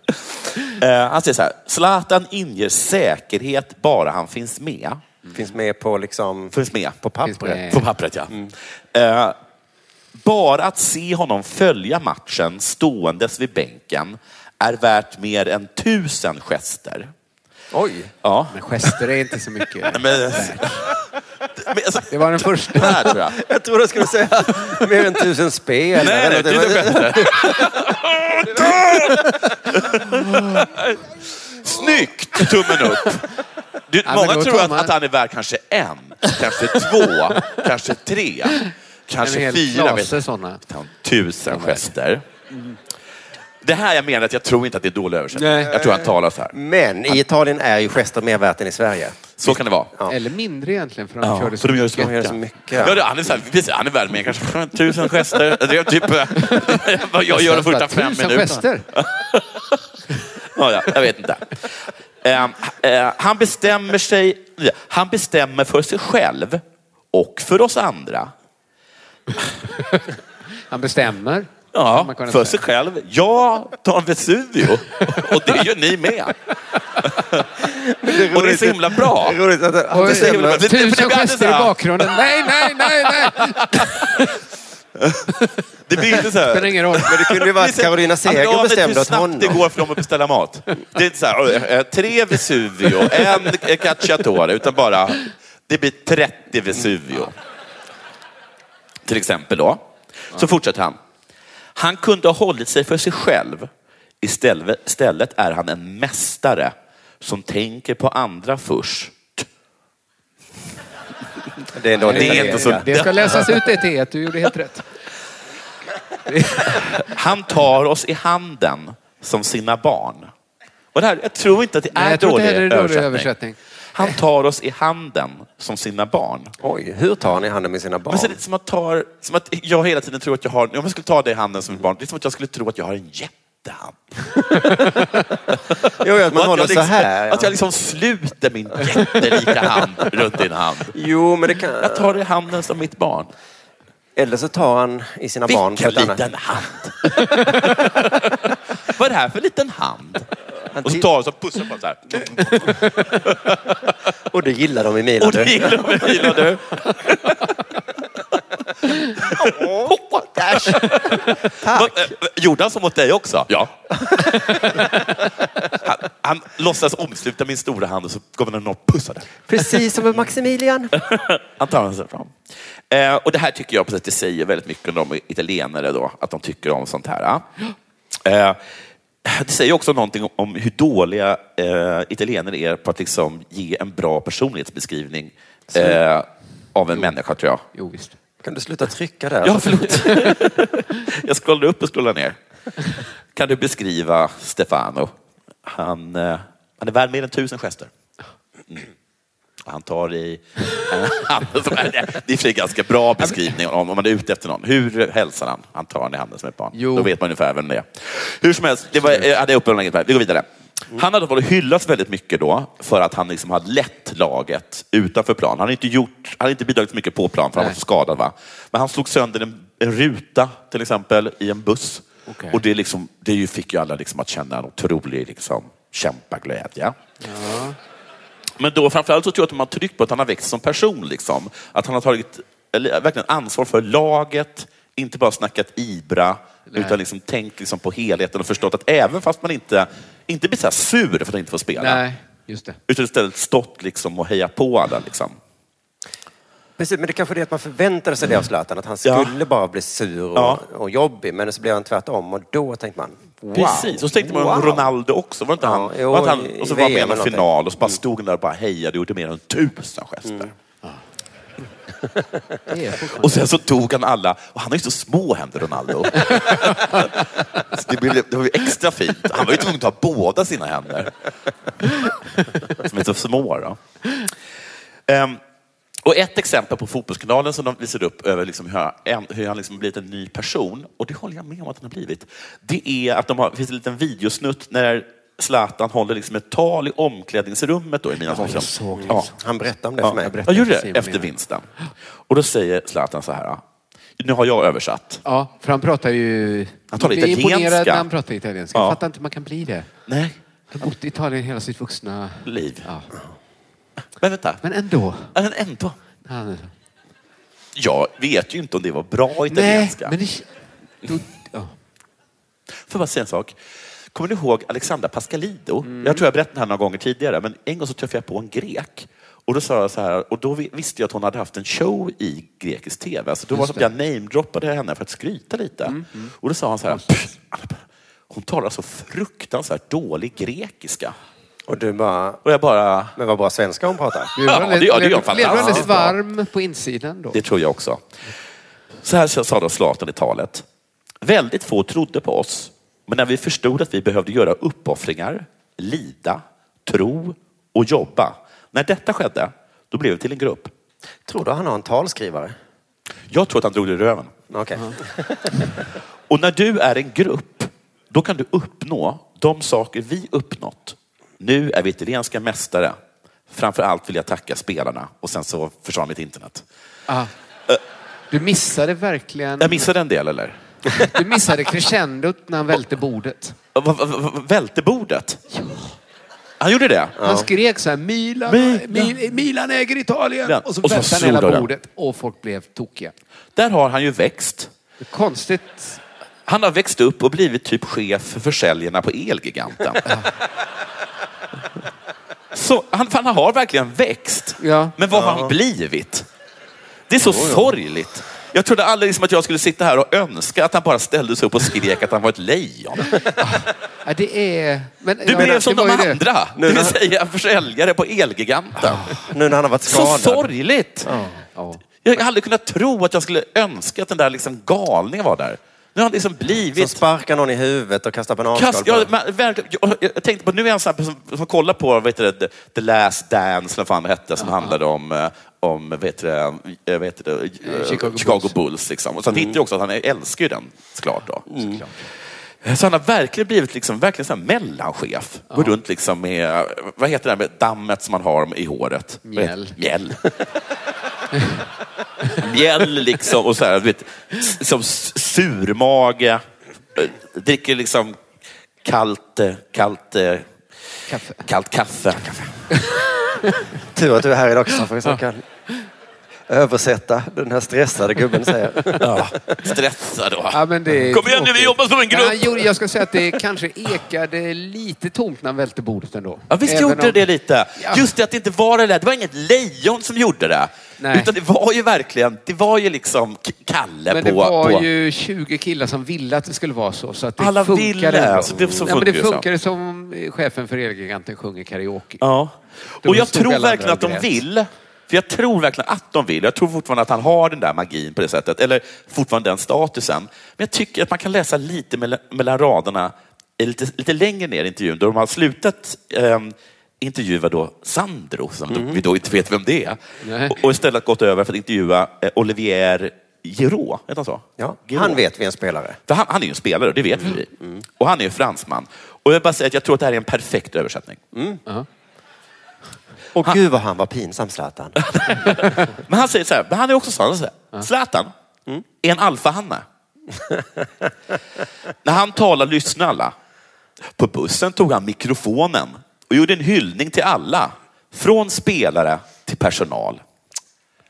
Eh, han säger så här, Zlatan inger säkerhet bara han finns med. Finns med på liksom... Finns med. På pappret. Finns med. På pappret, ja. Eh, bara att se honom följa matchen ståendes vid bänken är värt mer än tusen gester. Oj! Ja. Men gester är inte så mycket. Men, alltså, Det var den första. här, tror jag. Jag tror du skulle säga mer än tusen spel. Nej, nej, tusen gester. Snyggt! Tummen upp. Du, Ja, men många då tror att, tummar. att han är värd kanske en, kanske två, kanske tre, En kanske hel fyra. klase vet- sådana. Tusen gester. Det här jag menar att jag tror inte att det är dålig översättning. Nej. Jag tror han talar så här. Men i Italien är ju gester mer värt än i Sverige. Så kan det vara. Eller mindre egentligen, för de Ja, körde för de gör så mycket. så mycket. Ja, det- han är, så här, precis, han är värd mer kanske tusen gester. Det är typ eh, vad jag gör de första fem Tusen minuterna. gester. Ja, ja, jag vet inte. Eh, eh, han bestämmer sig, han bestämmer för sig själv och för oss andra. Han bestämmer. kan Ja, man kunna för säga. sig själv. Jag tar en Vesuvio och det gör ni med. Och det är så himla bra. Det är roligt att han Oj, bestämmer. Det- det- det- det- Tusen det- gester i bakgrunden. Nej, nej, nej, nej! Det blir inte så här. Spelar ingen roll. Men det kunde ju varit Carolina Seger bestämde hur åt snabbt det honom. går för dem att beställa mat. Det är inte så här, eh, eh, tre Vesuvio, en eh, cacciatore, utan bara det blir 30 Vesuvio. Till exempel då. Så fortsätter han. Han kunde ha hållit sig för sig själv. Istället istället är han en mästare som tänker på andra först. Det är en dålig Det är inte italienska. så- Det ska läsas ut det teet. Du gjorde helt rätt. Han tar oss i handen som sina barn. Och det här, jag tror inte att det är Nej, jag tror dålig, inte heller det är dålig översättning. översättning. Han tar oss i handen som sina barn. Oj, hur tar ni handen med sina Men så är barn? det som, att tar, som att jag hela tiden tror att jag har, om jag skulle ta det i handen som ett barn, det är som att jag skulle tro att jag har en jättehand. Jo, att Och man att jag håller så liksom, här. ja. Att jag liksom sluter min jättelika hand runt din hand. Jo, men det kan... Jag tar det i handen som mitt barn. Eller så tar han i sina barn på Vilken ett annat... liten hand! Vad är det här för liten hand? Han Och så till- tar jag och så pussar på den så här. Och det gillar de i Och Milan. det du. gillar de i Milan du. Tack. eh, Gjorde han så mot dig också? Ja. Han, han låtsas omsluta min stora hand och så kommer han och pussar den. Precis som med Maximilian. Han tar sig fram. Eh, och det här tycker jag på sätt och vis säger väldigt mycket om de italienare då, att de tycker om sånt här. Eh, Eh, det säger också någonting om hur dåliga eh, italienare är på att liksom ge en bra personlighetsbeskrivning eh, av en människa, tror jag. Jo, visst. Kan du sluta trycka där? Ja, förlåt. jag scrollade upp och scrollade ner. Kan du beskriva Stefano? Han, eh, han är värd mer än tusen gester. Mm. Och Han tar i... Han- det är i och för sig ganska bra beskrivning om, om man är ute efter någon. Hur hälsar han? Han tar han i handen som ett barn. Jo. Då vet man ungefär vem det är. Hur som helst, det var, jag hade jag uppehållit mig Vi går vidare. Han hade varit hyllats väldigt mycket då för att han liksom hade lett laget utanför plan. Han hade inte, gjort, han hade inte bidragit så mycket på plan för han var Nej. så skadad. Va? Men han slog sönder en, en ruta till exempel i en buss. Okej. Och det, liksom, det ju- fick ju alla liksom att känna en otrolig liksom, kämpaglädje. Men då framförallt så tror jag att de har tryckt på att han har växt som person. Liksom. Att han har tagit eller, verkligen ansvar för laget, inte bara snackat Ibra, utan liksom tänkt liksom på helheten och förstått att även fast man inte, inte blir så här sur för att man inte får spela, Nej, just det. utan istället stått liksom och hejat på alla. Liksom. Precis, men det kanske är det att man förväntade sig det av Zlatan, att han Mm. Ja. skulle bara bli sur och, Ja. och jobbig, men så blev han tvärtom och då tänkte man wow. Precis, och så tänkte man om wow. Ronaldo också. Var inte Ja, han, jo, var inte i- han, och så i var han VM med i eller någon Mm. någonting. Mm. final och så bara stod han där och bara hejade och gjorde mer än tusen gester. Och sen så tog han alla, och han har ju så små händer Ronaldo. Så det, blev, det var ju extra fint. Han var ju tvungen att ta båda sina händer. Som är så små då. Ehm, och ett exempel på Fotbollskanalen som de visar upp över liksom hur, han- en, hur han liksom blivit en ny person, och det håller jag med om att han har blivit, det är att de har, det finns en liten videosnutt när Zlatan håller liksom ett tal i omklädningsrummet då, i Milan jag såg det. Ja. Han berättade om det för mig. Ja, jag gjorde det efter vinsten. Och då säger Zlatan så här. ja. Nu har jag översatt. Ja, för han pratar ju... Han talar Jag blir imponerad italienska. när han pratar italienska. Ja. Jag fattar inte hur man kan bli det. Nej. Han har bott i Italien hela sitt vuxna... Liv. Ja. Men vänta. Men ändå. Men ändå. Han... Jag vet ju inte om det var bra italienska. men det... Då... Ja. Får jag bara säga en sak? Kommer ni ihåg Alexandra Pascalido? Jag tror jag berättade det här några gånger tidigare, men en gång så träffade jag på en grek. Och då sa jag så här, och då vi- visste jag att hon hade haft en show i grekisk tv. Så då var det Just som att jag namedroppade henne för att skryta lite. Och då sa han så här, "Pff, hon talar så fruktansvärt dålig grekiska. Och du bara... Och jag bara... Men vad bra svenska hon pratar. Ja, det, ja, det gör Blev du alldeles fantastiskt bra. varm på insidan då? Det tror jag också. Så här sa då Zlatan i talet. Väldigt få trodde på oss, men när vi förstod att vi behövde göra uppoffringar, lida, tro och jobba. När detta skedde, då blev vi till en grupp. Tror du han har en talskrivare? Jag tror att han drog det i röven. Okej. Och när du är en grupp, då kan du uppnå de saker vi uppnått. Nu är vi italienska mästare. Framför allt vill jag tacka spelarna. Och sen så försvann mitt internet. Ah. Du missade verkligen... Eh. Jag missade en del, eller? Du missade crescendot när han välte bordet. Va- va- va- Välte bordet? Han gjorde det? Han skrek så här, Milan, Mil, Milan äger Italien! Ja, Och så och så välte han hela soldade. bordet och folk blev tokiga. Där har han ju växt. Konstigt. Han har växt upp och blivit typ chef för försäljarna på Elgiganten. så han, fan, han har verkligen växt. Men vad har han blivit? Det är så sorgligt. Jag trodde aldrig liksom att jag skulle sitta här och önska att han bara ställde sig upp och skrek att han var ett lejon. Ja, det är... Men, Du ja, blev det som var de ju det. andra, det vill säga försäljare på Elgiganten. Nu när han har varit Så skadad. sorgligt! Jag hade aldrig kunnat tro att jag skulle önska att den där liksom galningen var där. Nu har han liksom blivit... Som sparkar någon i huvudet och kastar bananskal Kast, på jag, honom. men, verkligen, jag, jag tänkte på, nu är jag en sån här person som, som kollar på vet du, det, The Last Dance, eller vad fan det hette, som handlade om, eh, om vet du, eh, vet du, eh, Chicago Chicago, Bulls. Bulls. liksom. Och sen hittar jag också att han älskar ju den, såklart. Då. Eh, Så han har verkligen blivit liksom, verkligen sån här mellanchef. Går runt liksom med, vad heter det här med dammet som man har i håret? Vad heter- Mjäll. Mjäll. Mjäll liksom och så här, du vet, s- som s- surmage. Eh, Dricker liksom kallt, eh, kallt, eh, Kaffe. kallt kaffe. Tur att du är här idag Kristoffer, så jag kan översätta den här stressade gubben säger. Ja, stressad då. Ja, men det är Kom igen nu, vi tråkigt. jobbar som en Men han grupp! gjorde, jag ska säga att det kanske ekade lite tomt när han välte bordet ändå. Ja, visst Även gjorde om- det lite. Ja. Just det, att det inte var det där. Det var inget lejon som gjorde det. Nej. Utan det var ju verkligen, det var ju liksom K- Kalle Men på... det var på... ju 20 killar som ville att det skulle vara så. så att det Alla funkade ville, ändå. så det- så Nej, men det funkar det så. funkade som chefen för Elgiganten sjunger karaoke. Ja. Då Och jag stod alla tror andra verkligen att de överens. vill. För jag tror verkligen att de vill. Jag tror fortfarande att han har den där magin på det sättet. Eller fortfarande den statusen. Men jag tycker att man kan läsa lite mell- mellan raderna, eh, lite, lite längre ner i intervjun, då de har slutat ehm, intervjua då Sandro, som vi då inte vet vem det är. Nej. Och, och istället gått över för att intervjua eh, Olivier Giraud, heter han så? Ja, Giraud. han vet vi är en spelare. För han, han är ju en spelare, det vet vi. Och han är ju fransman. Och jag bara säger att jag tror att det här är en perfekt översättning. Och gud vad han var pinsam Zlatan. Men han säger så här, men han är också sån. Han säger, Zlatan mm, är en alfahanne. När han talar lyssnar alla. På bussen tog han mikrofonen och gjorde en hyllning till alla. Från spelare till personal.